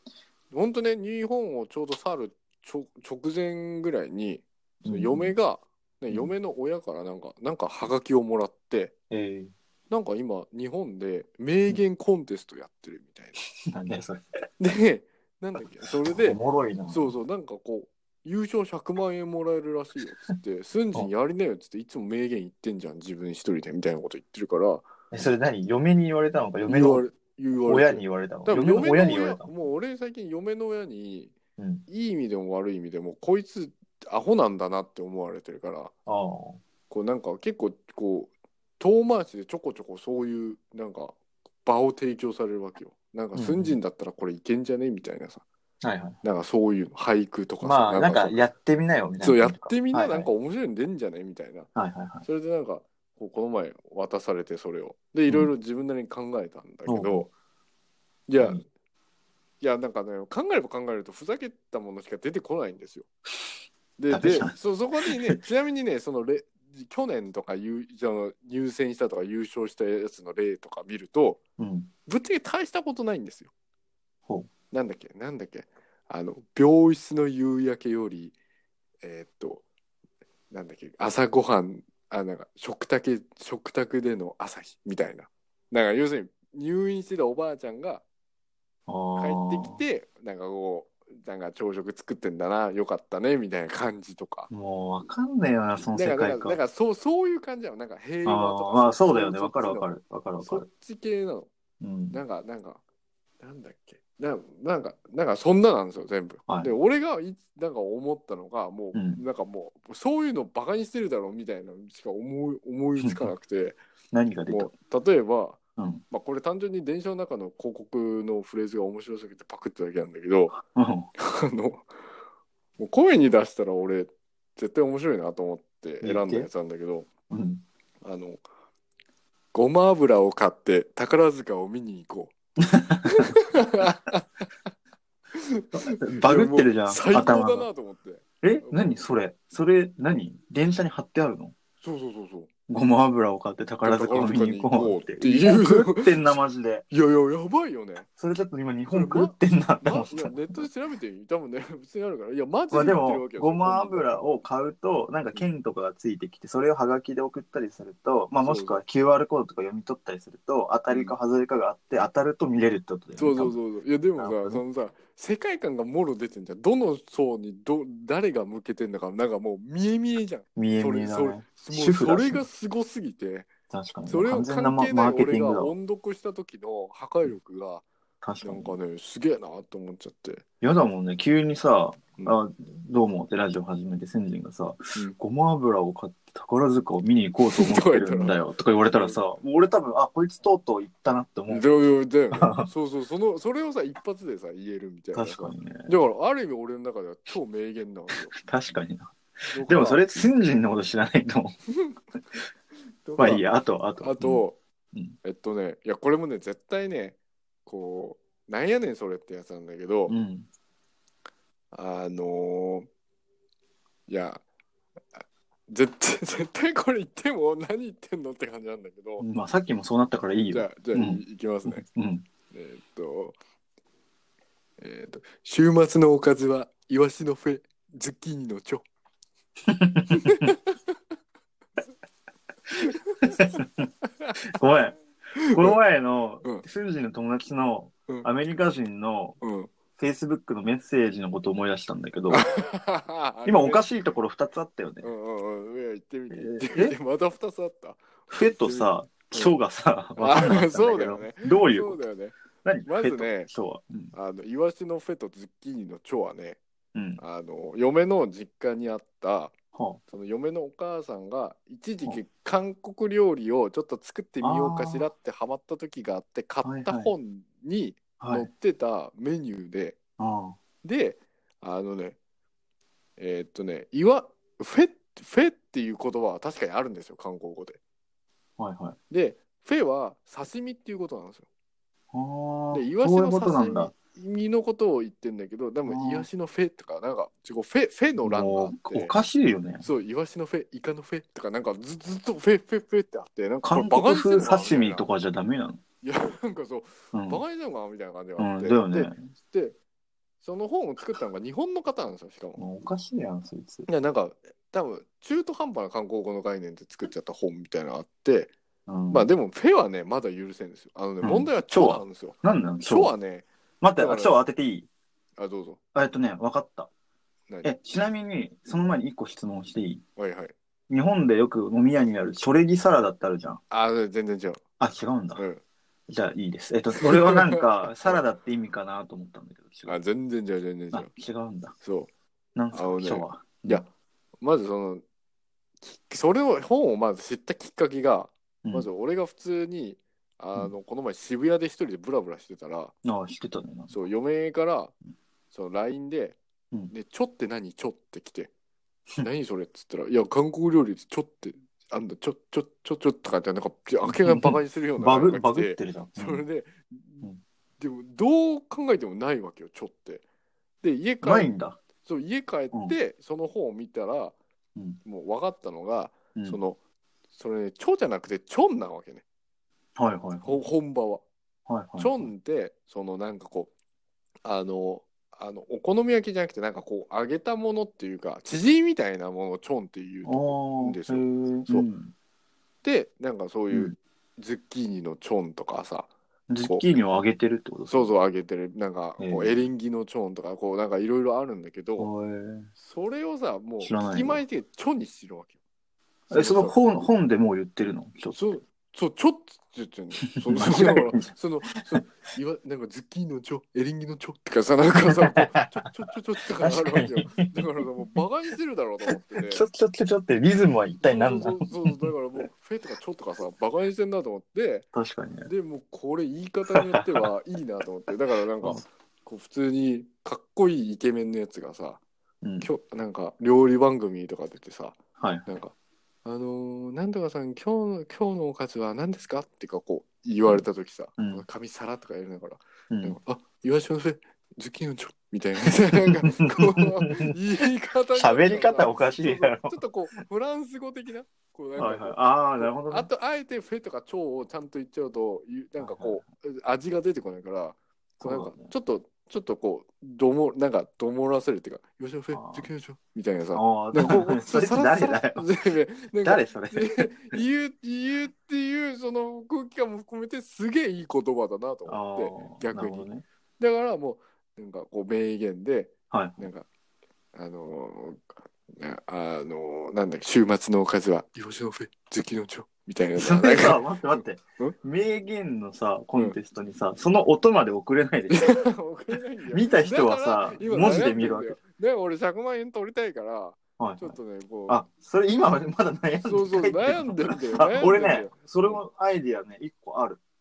本当ね日本をちょうど去るちょ直前ぐらいにその嫁が、ねうん嫁の親からなんかなんかハガキをもらってえなんか今日本で名言コンテストやってるみたいえなんでそれ。な。でなんだっけそれおでもろいな。そうそうなんかこう優勝100万円もらえるらしいよっつって「すんじんやりなよ」っつっていつも名言言ってんじゃん自分一人でみたいなこと言ってるからえ、それ何嫁に言われたのか、嫁言わのれ言われ親てに言われたの多分嫁の親に嫁言われのた親のもう俺最近嫁の親にうん。いい意味でも悪い意味でもこいつアホなんだなって思われてるからああ。こうなんか結構こう遠回しでちょこちょこそういうなんか場を提供されるわけよなんかうんうん寸人だったらこれいけんじゃねみたいなさはいはい。なんかそういうの俳句とかさまあ、なんかそうやってみなよ、みたいな。そうやってみんなはないんか面白いの出んじゃねみたいなはいはいはい。それでなんかこうこの前渡されてそれをでいろいろ自分なりに考えたんだけど、いや、うんいやなんかね考えれば考えるとふざけたものしか出てこないんですよ。で確でかにそそこに ねちなみにねそのれ去年とか優その入選したとか優勝したやつの例とか見るとうん。ぶっちゃけ大したことないんですよほ。なんだっけなんだっけあの病室の夕焼けよりえーっとなんだっけ朝ごはんあなんか食卓食卓での朝日みたいななんか要するに入院してたおばあちゃんが帰ってきて。てなんかこうなんか朝食作ってんだなよかったねみたいな感じとかもうわかんねえよな、そのだ世からだ界から観。だからそうそういう感じなのなんか平和とあかあ、まあそうだよね。わかるわかるる。わかるわかそっる。ち系なのうん。なんかなんかなんだっけななんかなんかそんななんですよ全部、はいで俺がいなんか思ったのがもう、うんなんかもうそういうのバカにしてるだろうみたいなのしか思い思いつかなく て何が出たもう例えば、うんまあ、これ単純に電車の中の広告のフレーズが面白すぎてパクっただけなんだけどうんあのもう声に出したら俺絶対面白いなと思って選んだやつなんだけどうん。あのごま油を買って宝塚を見に行こう。 バグってるじいやゃんもう最高だ頭がなと思ってえ何それそれ何電車に貼ってあるのそうそうそうそうごま油を買って宝塚を見に行こうって。宝塚に行こうっていう日本食ってんな、マジで。いやいややばいよね、それちょっと今日本食ってん なってま、い思っやた。ネットで調べてみ多分ね普通にあるからいやマジまあでで言ってもるわけ、よごま油を買うと、なんか券とかがついてきて、それをハガキで送ったりすると、まあもしくは QR コードとか読み取ったりすると、当たりか外れかがあって、当たると見れるってことだよね。そうそう多分そうそういやでもなるほさそのさ世界観がもろ出てんじゃんどの層にど誰が向けてんだかなんかもう見え見えじゃん見えそ見えれだそれね。も主う婦そだしれがすごすぎて確かに。それを完関全なマ係なマいーケティ俺ングだがわ。音読した時の破壊力が確かなんに。かねすげえなと思っちゃってやだもんね、急にうさ、んあどうもってラジオ始めて、先人がさ、うんごま油を買って宝塚を見に行こうと思ってるんだよとか言われたらさ、もう俺多分、あ、こいつとうとう行ったなって思う。だよだよ ねそうそうそのそれをさ一発でさ言えるみたいな確かにね。だからある意味俺の中では超名言なんですよ確かにだな。からでもそれ、先人のこと知らないと思だかう。まあらいいや、あと、あと。あと、うんえっとねいやこれもね絶対ねこうなんやねんそれってやつなんだけど、うん、うん。あのーいや絶対絶対これ言っても何言ってんのって感じなんだけど、まあさっきもそうなったからいいじゃよ。あじゃあ、うんいいきますね、うん。えっとえっと週末のおかずはイワシのフェズッキーニのチョごめん。この前のうん、先人の友達のうんアメリカ人のうん、 Facebook のメッセージのことを思い出したんだけど、 今今おかしいところ2つあったよねう。んうんうんいや行ってみてえ行ってみてまた2つあったフェとさ、チョがさ、わかんなかったんだけどそうだよねどういうそこうとだよね何まずねフェとチョは。うんあのイワシのフェとズッキーニのチョはねうん。あの嫁の実家にあったはその嫁のお母さんが一時期韓国料理をちょっと作ってみようかしらってハマった時があって買った本にあは載っい。てたメニューであであのねえーっとねいわフェフェっていう言葉は確かにあるんですよ韓国語で。あはいはい。でフェは刺身っていうことなんですよ。ああ。でイワシそういのうことなんだ刺。身のことを言ってんだけどであもーイワシのフェとかなんかちょフェフェの欄があっもうおてかしいよね。そうイワシのフェイカのフェとかなんかずずっとフェフェフェってあってなんかこれ韓バカ国にしてん風のかな刺身とみかじゃダメなの。たいないやなんかそううん。バカにしてんのかなみたいな感じがあうっん、て、だよね。ででその本を作ったのが日本の方なんですよしかも。もうおかしいやん、そいつ。いやなんか多分中途半端な韓国語の概念で作っちゃった本みたいなのがあって、うん、まあでもフェはねまだ許せんですよあのね、うん問題は超なんですよなんなの超超はね待っだて、かあら超当てていいあどうぞあえっとね、わかった。何え、ちなみに、その前に一個質問していいはいはい日本でよく飲み屋にあるチョレギサラダってあるじゃん。あ全然違うあ、違うんだ。うんじゃあいいです。えっと、俺はな んか、サラダって意味かなと思ったんだけど、違あう。全然違う全然違あう、違うんだ。そなんすか、あのね今日は。ういやまずそのきそれを本をまず知ったきっかけが、うん、まず俺が普通にあのこの前渋谷で一人でブラブラしてたらああ、知ってたね。そう嫁からその LINE で「うんでちょって何ちょ」って来て 「何それ」っつったら「いや韓国料理でちょってあんだちょちょちょちょ」とかってなんか明けがバカにするような バグ、なんバか来グっててるじゃん。それで、うんでもどう考えてもないわけよちょって。で家帰ないっんだ。そう家帰ってその本を見たら、うんもう分かったのが、うんそのそれね「ちょ」じゃなくて「ちょん」なわけねはいはい。ほ本場は。はいはい。ちょんってそのなんかこうあのあのお好み焼きじゃなくてなんかこう揚げたものっていうかチヂミみたいなものをちょんっていうあーですよへーそうんでなんかそういううズッキーニのちょんとかさ、ズッキーニを揚げてるってことそううそう揚げてるなんかこうええエリンギのちょんとかこうなんかいろいろあるんだけど、そそれをさもう知らない隙間にてちょにしてるわけよえその本本でもう言ってるの一つそう、そう、ちょっつって言 ってんの。その、そ間違のえた、その、そのいわ、なんかズッキーニのちょ、エリンギのちょってかさ、なんかさ、ちょ、ちょ、ちょ、ちょってかあるわけよ。だからさ、もうバカにするだろうと思ってね。 ちょちょちょちょってリズムは一体何なそのうそうそう、だからもう、フェとかちょとかさ、バカにしてんなと思って、確かにね。でもうこれ言い方によってはいいなと思って、だからなんうかん、こう普通にかっこいいイケメンのやつがさ、うん。今日なんか料理番組とか出てさ、はい。なんか、あのー、なんとかさん、今日の、今日のおかずは何ですかってか、こう、言われたときさ、うん紙皿とかやりながら、うなんんか、あ、言わしません、ズッキーニのちょ、みたいな、 なんか、こう、言い方が喋り方おかしいだろそうそうちょっとこう、フランス語的な、こう、なんかはいはいこう、ああ、なるほどあね。と、あえてフェとかチョをちゃんと言っちゃうと、ゆなんかこう、味が出てこないから、こうなんそかうだね、ちょっと、ちょっとこう、ども、なんか、どもらせるっていうか、よしませんあー、ズッキーニのちょ、みたいなさ、あなんかこあ、うそれって誰だよ。なんか誰それ。言う言うっていうその空気感も含めてすげえいい言葉だなとああ思っー、逆になるほどね。てだからもうなんかこう名言ではい。なんかあのーなあのーなんだっけ週末のおかずは「よしのフェズキのちょ」みたいな そさなれんさ、か待って待ってうん。名言のさ、コンテストにさ、その音まで送れないでしょ。送れないんだよ見た人はさだから今文字で見るわけ悩んでんだよで俺100万円取りたいからはいちょっとねこうあ、それ今までまだ悩んでそうそう書いてる悩んでんだよ 悩あんでんだよ俺ね、それもアイディアね、一個ある。